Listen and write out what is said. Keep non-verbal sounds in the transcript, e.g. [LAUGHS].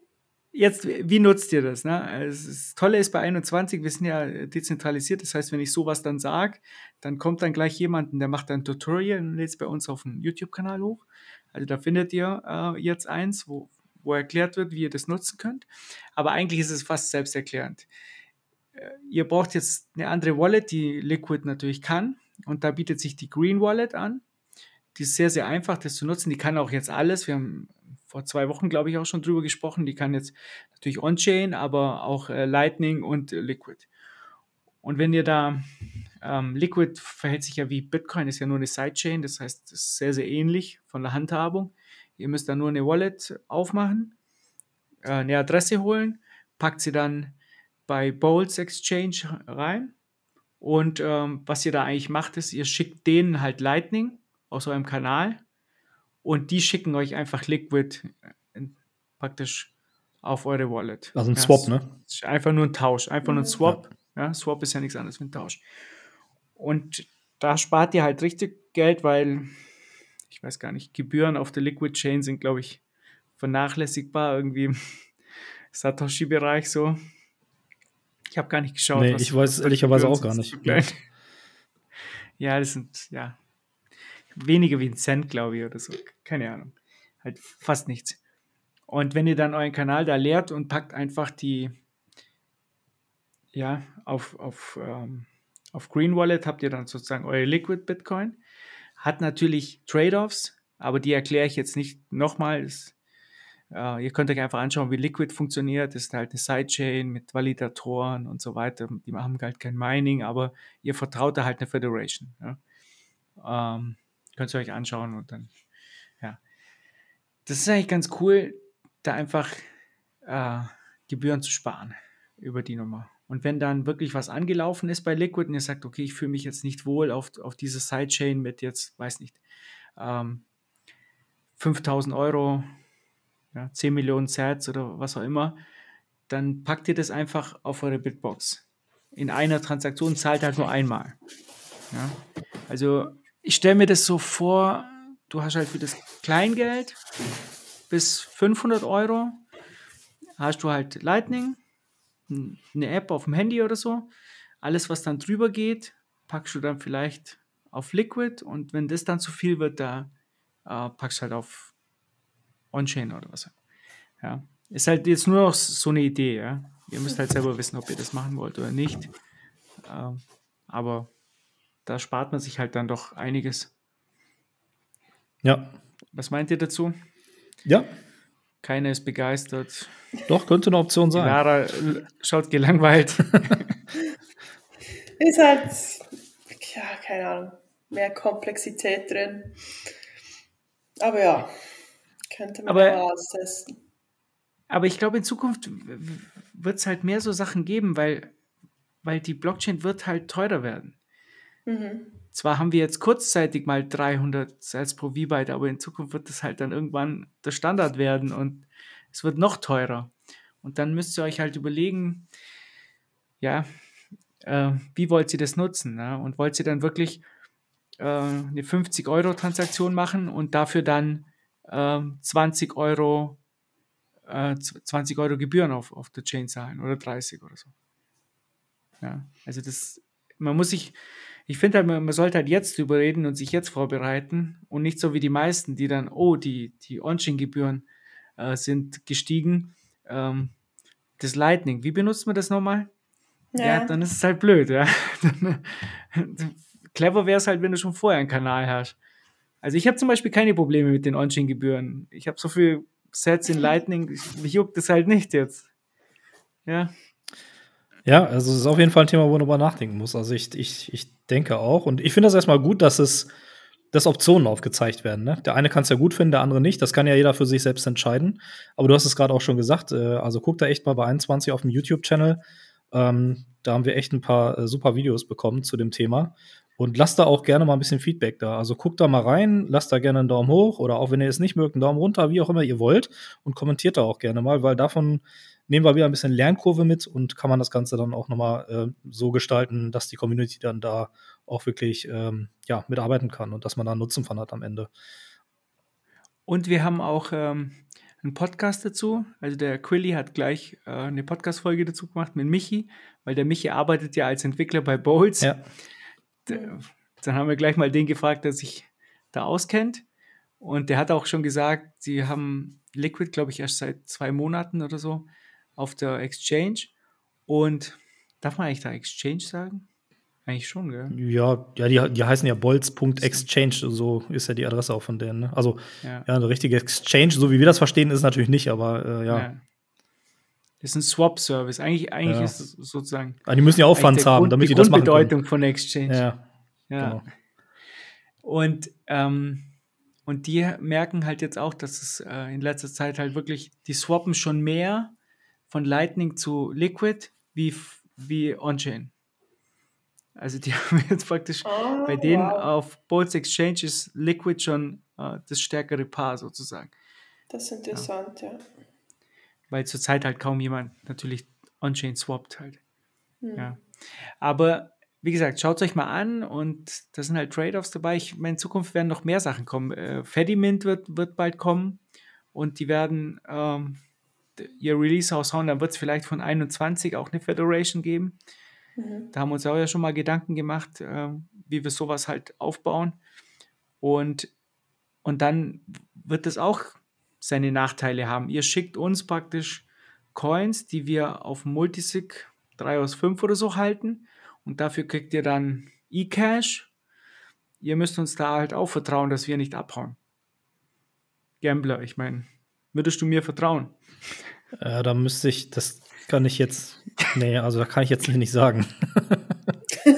jetzt, wie nutzt ihr das? Ne? Das Tolle ist bei 21, wir sind ja dezentralisiert, das heißt, wenn ich sowas dann sage, dann kommt dann gleich jemand, der macht ein Tutorial und lädt es bei uns auf dem YouTube-Kanal hoch. Also da findet ihr äh, jetzt eins, wo, wo erklärt wird, wie ihr das nutzen könnt. Aber eigentlich ist es fast selbsterklärend. Äh, ihr braucht jetzt eine andere Wallet, die Liquid natürlich kann. Und da bietet sich die Green Wallet an. Die ist sehr, sehr einfach, das zu nutzen. Die kann auch jetzt alles. Wir haben vor zwei Wochen, glaube ich, auch schon drüber gesprochen. Die kann jetzt natürlich On-Chain, aber auch äh, Lightning und äh, Liquid. Und wenn ihr da, ähm, Liquid verhält sich ja wie Bitcoin, ist ja nur eine Sidechain, das heißt, es ist sehr, sehr ähnlich von der Handhabung. Ihr müsst da nur eine Wallet aufmachen, äh, eine Adresse holen, packt sie dann bei Bowls Exchange rein. Und ähm, was ihr da eigentlich macht, ist, ihr schickt denen halt Lightning aus eurem Kanal und die schicken euch einfach Liquid äh, praktisch auf eure Wallet. Also ein ja, Swap, ne? Einfach nur ein Tausch, einfach nur ein Swap. Ja. ja. Swap ist ja nichts anderes wie ein Tausch. Und da spart ihr halt richtig Geld, weil ich weiß gar nicht, Gebühren auf der Liquid Chain sind, glaube ich, vernachlässigbar irgendwie im [LAUGHS] Satoshi-Bereich so. Ich habe gar nicht geschaut. Nee, ich weiß ehrlicherweise auch gar nicht. [LAUGHS] Ja, das sind, ja, weniger wie ein Cent, glaube ich, oder so. Keine Ahnung. Halt fast nichts. Und wenn ihr dann euren Kanal da leert und packt einfach die, ja, auf, auf, ähm, auf Green Wallet habt ihr dann sozusagen eure Liquid Bitcoin. Hat natürlich Trade-offs, aber die erkläre ich jetzt nicht nochmal. Äh, ihr könnt euch einfach anschauen, wie Liquid funktioniert. Das ist halt eine Sidechain mit Validatoren und so weiter. Die machen halt kein Mining, aber ihr vertraut da halt eine Federation. Ja. Ähm, Könnt ihr euch anschauen und dann, ja. Das ist eigentlich ganz cool, da einfach äh, Gebühren zu sparen über die Nummer. Und wenn dann wirklich was angelaufen ist bei Liquid und ihr sagt, okay, ich fühle mich jetzt nicht wohl auf, auf diese Sidechain mit jetzt, weiß nicht, ähm, 5000 Euro, ja, 10 Millionen Sets oder was auch immer, dann packt ihr das einfach auf eure Bitbox. In einer Transaktion zahlt halt nur einmal. Ja? Also ich stelle mir das so vor, du hast halt für das Kleingeld bis 500 Euro hast du halt Lightning, eine App auf dem Handy oder so. Alles, was dann drüber geht, packst du dann vielleicht auf Liquid und wenn das dann zu viel wird, da äh, packst du halt auf On-Chain oder was. Ja. Ist halt jetzt nur noch so eine Idee, ja. Ihr müsst halt selber wissen, ob ihr das machen wollt oder nicht. Ähm, aber da spart man sich halt dann doch einiges. Ja. Was meint ihr dazu? Ja. Keiner ist begeistert. Doch, könnte eine Option sein. Lara schaut gelangweilt. [LAUGHS] ist halt, ja, keine Ahnung, mehr Komplexität drin. Aber ja, könnte man aber, mal austesten. Aber ich glaube, in Zukunft wird es halt mehr so Sachen geben, weil, weil die Blockchain wird halt teurer werden. Mhm. Zwar haben wir jetzt kurzzeitig mal 300 Sats pro V-Byte, aber in Zukunft wird das halt dann irgendwann der Standard werden und es wird noch teurer. Und dann müsst ihr euch halt überlegen, ja, äh, wie wollt ihr das nutzen? Ne? Und wollt ihr dann wirklich äh, eine 50-Euro-Transaktion machen und dafür dann äh, 20 Euro 20 äh, Euro Gebühren auf, auf der Chain zahlen oder 30 oder so. Ja, also das, man muss sich, ich finde halt, man, sollte halt jetzt drüber reden und sich jetzt vorbereiten und nicht so wie die meisten, die dann, oh, die, die On-Chain-Gebühren äh, sind gestiegen. Ähm, das Lightning, wie benutzt man das nochmal? Ja. ja. dann ist es halt blöd, ja. [LAUGHS] Clever wäre es halt, wenn du schon vorher einen Kanal hast. Also ich habe zum Beispiel keine Probleme mit den On-Chain-Gebühren. Ich habe so viel Sets in Lightning, mich juckt das halt nicht jetzt. Ja. Ja, also es ist auf jeden Fall ein Thema, wo man darüber nachdenken muss. Also ich, ich, ich denke auch. Und ich finde das erstmal gut, dass es dass Optionen aufgezeigt werden. Ne? Der eine kann es ja gut finden, der andere nicht. Das kann ja jeder für sich selbst entscheiden. Aber du hast es gerade auch schon gesagt. Äh, also guck da echt mal bei 21 auf dem YouTube-Channel. Ähm, da haben wir echt ein paar äh, super Videos bekommen zu dem Thema. Und lasst da auch gerne mal ein bisschen Feedback da. Also guckt da mal rein, lasst da gerne einen Daumen hoch oder auch wenn ihr es nicht mögt, einen Daumen runter, wie auch immer ihr wollt. Und kommentiert da auch gerne mal, weil davon nehmen wir wieder ein bisschen Lernkurve mit und kann man das Ganze dann auch nochmal äh, so gestalten, dass die Community dann da auch wirklich ähm, ja, mitarbeiten kann und dass man da Nutzen von hat am Ende. Und wir haben auch ähm, einen Podcast dazu. Also der Quilly hat gleich äh, eine Podcast-Folge dazu gemacht mit Michi, weil der Michi arbeitet ja als Entwickler bei Bowls. Ja. Dann haben wir gleich mal den gefragt, der sich da auskennt. Und der hat auch schon gesagt, sie haben Liquid, glaube ich, erst seit zwei Monaten oder so auf der Exchange. Und darf man eigentlich da Exchange sagen? Eigentlich schon, gell? Ja, ja die, die heißen ja bolz.exchange, so ist ja die Adresse auch von denen. Ne? Also, ja. ja. eine richtige Exchange, so wie wir das verstehen, ist natürlich nicht, aber äh, ja. ja. Das ist ein Swap-Service. Eigentlich, eigentlich ja. ist es sozusagen. Aber die müssen ja auch Funds haben, damit die, die das machen. Die Bedeutung von Exchange. Ja. ja. Genau. Und, ähm, und die merken halt jetzt auch, dass es äh, in letzter Zeit halt wirklich, die swappen schon mehr von Lightning zu Liquid wie, wie On-Chain. Also die [LAUGHS] haben jetzt praktisch oh, bei denen wow. auf Bolts Exchange ist Liquid schon äh, das stärkere Paar sozusagen. Das ist interessant, ja. ja. Weil zurzeit halt kaum jemand natürlich On-Chain swappt halt. Hm. Ja. Aber wie gesagt, schaut es euch mal an und da sind halt Trade-offs dabei. Ich meine, in Zukunft werden noch mehr Sachen kommen. Äh, Fedimint wird, wird bald kommen und die werden ähm, ihr Release raushauen. Dann wird es vielleicht von 21 auch eine Federation geben. Mhm. Da haben wir uns auch ja schon mal Gedanken gemacht, äh, wie wir sowas halt aufbauen. Und, und dann wird es auch seine Nachteile haben. Ihr schickt uns praktisch Coins, die wir auf Multisig 3 aus 5 oder so halten. Und dafür kriegt ihr dann E-Cash. Ihr müsst uns da halt auch vertrauen, dass wir nicht abhauen. Gambler, ich meine, würdest du mir vertrauen? Ja, da müsste ich, das kann ich jetzt, nee, also da kann ich jetzt nicht sagen.